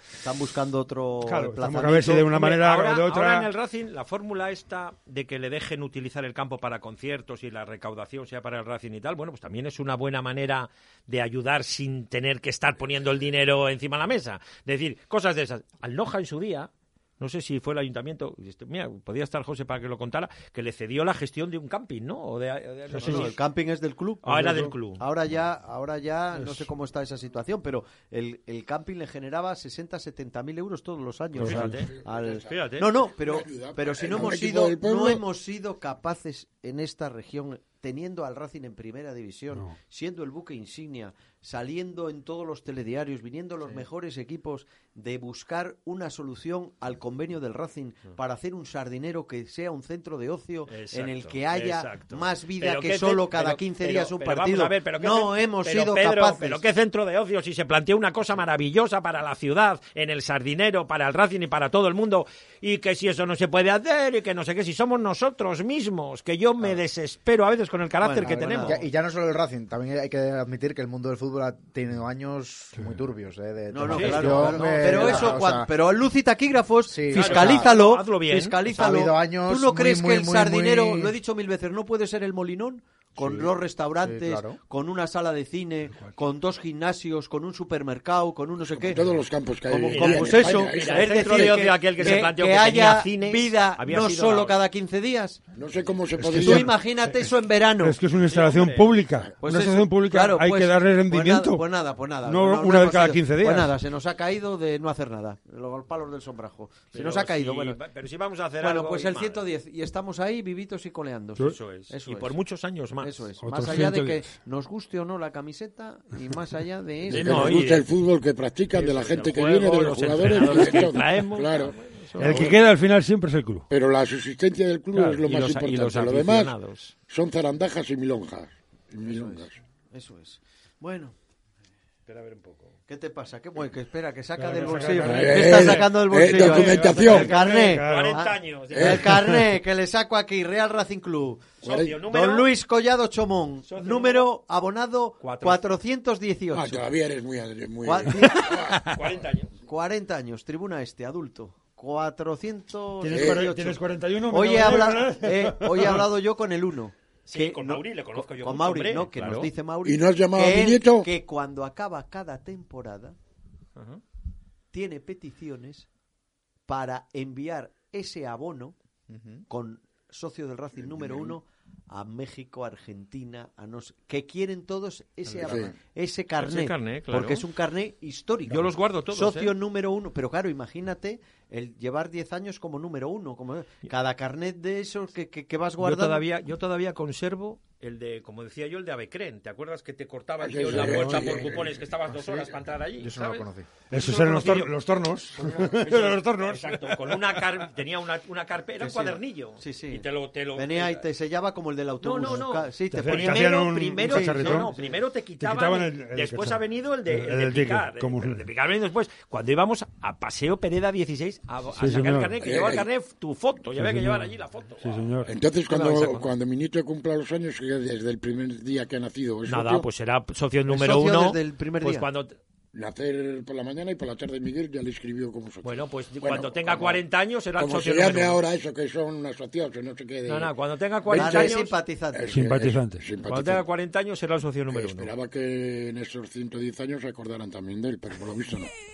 Están buscando otro. Claro, estamos emplazamiento. a ver si de una Hombre, manera ahora, o de ahora otra. en el Racing, la fórmula esta de que le dejen utilizar el campo para conciertos y la recaudación sea para el Racing y tal, bueno, pues también es una buena manera de ayudar sin tener que estar poniendo el dinero encima de la mesa. Es decir, cosas de esas. Alnoja en su día. No sé si fue el ayuntamiento, este, mira, podía estar José para que lo contara, que le cedió la gestión de un camping, ¿no? O de- de- no No, sé no, si- el camping es del club. pues Ah, era del club. Ahora ya, ahora ya no sé cómo está esa situación, pero el, el camping le generaba 60, 70 mil euros todos los años. Pues al- fíjate, al- fíjate. No, no, pero, Ayuda, pero si no era un hemos, equipo sido, del pueblo. no hemos sido capaces en esta región, teniendo al Racing en primera división, siendo el buque insignia, saliendo en todos los telediarios, viniendo los mejores equipos, de buscar una solución al convenio del Racing para hacer un sardinero que sea un centro de ocio en el Exacto, que haya exacto. más vida Pero que qué solo ce- cada pero- 15 pero- días un pero vamos partido. a ver, pero qué no ce- hemos pero, sido Pedro, capaces. Pero qué centro de ocio, si se plantea una cosa maravillosa para la ciudad, en el Sardinero, para el Racing y para todo el mundo, y que si eso no se puede hacer y que no sé qué, si somos nosotros mismos, que yo me desespero a veces con el carácter Bueno, que bueno, tenemos. ya- Y ya no solo el Racing, también hay que admitir que el mundo del fútbol ha tenido años muy turbios. ¿eh? de- No, de no, Sí, gestión, claro, claro, no, de- pero de- eso, o cuan- sea, pero luz y taquígrafos, Sí, claro, fiscalízalo, o sea, hazlo bien. fiscalízalo. Ha habido años ¿Tú no muy, crees muy, que el muy, sardinero, muy- lo he dicho mil veces, no puede ser el molinón? Con Sí, dos restaurantes, sí, claro. con una sala de cine, con dos gimnasios, con un supermercado, con un no sé qué. todos los campos que hay Como- hoy en como día en pues eso, España, mira, eso. el es centro decir, de ocio aquel que se planteó que tenía haya cines, vida había no sido solo la- cada 15 días. No sé cómo se que Tú ya- podría... imagínate eso en verano. Es que es una instalación pública. Pues una eso, instalación pública claro, hay pues- que darle rendimiento. Pues nada, pues nada. Pues nada No, no una vez hemos cada ido. 15 días. Pues nada, se nos ha caído de no hacer nada. Los palos del sombrajo. Se Pero nos ha caído, si- bueno. Pero si vamos a hacer Bueno, algo, pues y el mal. 110. Y estamos ahí vivitos y coleando. Eso es. Eso y es. por muchos años más. Eso es. Otros Más allá de que 110. nos guste o no la camiseta y más allá de De eso. que No, nos y- gusta el fútbol que practican, de la Eso, gente el que juego, viene, de los jugadores, y entrenadores de que todo. traemos. Claro. El que queda al final siempre es el club. Pero la subsistencia del club uh, Claro, es lo y más los- y importante. los lo demás aficionados. son zarandajas y milonjas. Y milongas. Eso es. Bueno. ¿Qué te pasa? ¿Qué, bueno, que espera, que saca Claro, del que saca bolsillo. el carnet. ¿Qué estás Eh, sacando del eh, bolsillo? documentación. El carnet. 40 Ah, años. El carnet que le saco aquí, Real Racing Club. Socio número- Don Luis Collado Chomón, Socio número abonado Cuatro. 418. Ah, todavía eres muy... muy Cua- 40 años. 40 años, tribuna este, adulto. 400. ¿Tienes, Eh, cuare- tienes 41? Hoy he, menos de- hablado, eh, hoy he hablado yo con el 1. Sí, con Mauri le conozco yo Con mucho, Mauri, hombre, ¿no? Que claro. nos dice Mauri. ¿Y no has llamado que a mi él- nieto? Que cuando acaba cada temporada, tiene peticiones para enviar ese abono con socio del Racing número uno a México, Argentina, a no sé- que quieren todos ese abono, ese carnet, Ese carné, claro. porque es un carnet histórico. Yo los guardo todos, Socio ¿eh? número uno, pero claro, imagínate el llevar 10 años como número uno, como cada carnet de esos que, que, que vas Yo guardando. todavía, yo todavía conservo el de, como decía yo, el de Avecren. ¿Te acuerdas que te cortaban Ah, Sí, yo sí, la sí, puerta sí, por sí. cupones que estabas dos horas para entrar allí? Yo eso no lo ¿sabes? conocí. Esos Eso eran lo los, conocí tor- yo. los tornos. Eso- los tornos. Exacto, con una car- tenía una, una carpeta, era un Sí, sí. cuadernillo. Sí, sí. Y te lo, te lo- eh, Venía y te sellaba como el del No, autobús. no, no. Ca- Sí, te Te hacían- ponía- te hacían- primero, un- primero, un no, chicharrón. no, primero te quitaban, quitaban el- el- el después cacharro. ha venido el de, el El- de el ticket, picar, como el, un- de picar venido después, cuando íbamos a Paseo Pereda 16 a, a sacar el señor. carnet, que Eh, llevaba el eh. carnet tu foto, ya había que llevar allí la foto. Sí, Guau. señor. Entonces, Claro, cuando, exacto. cuando mi nieto cumpla los años, que desde el primer día que ha nacido... ¿es Nada, socio? pues será socio número socio uno. desde el primer pues día. cuando nacer por la mañana y por la tarde Miguel ya le escribió como socio. Bueno, pues Bueno, cuando tenga como- 40 años será el Como socio se llame número uno. ahora eso, que son asociados, no sé qué. De... No, eh, no, cuando tenga Vale, 40 años, simpatizante. Eh, Simpatizante. eh, cuando tenga 40 años será el socio número uno. Esperaba que en esos 110 años se acordaran también de él, pero por lo visto no.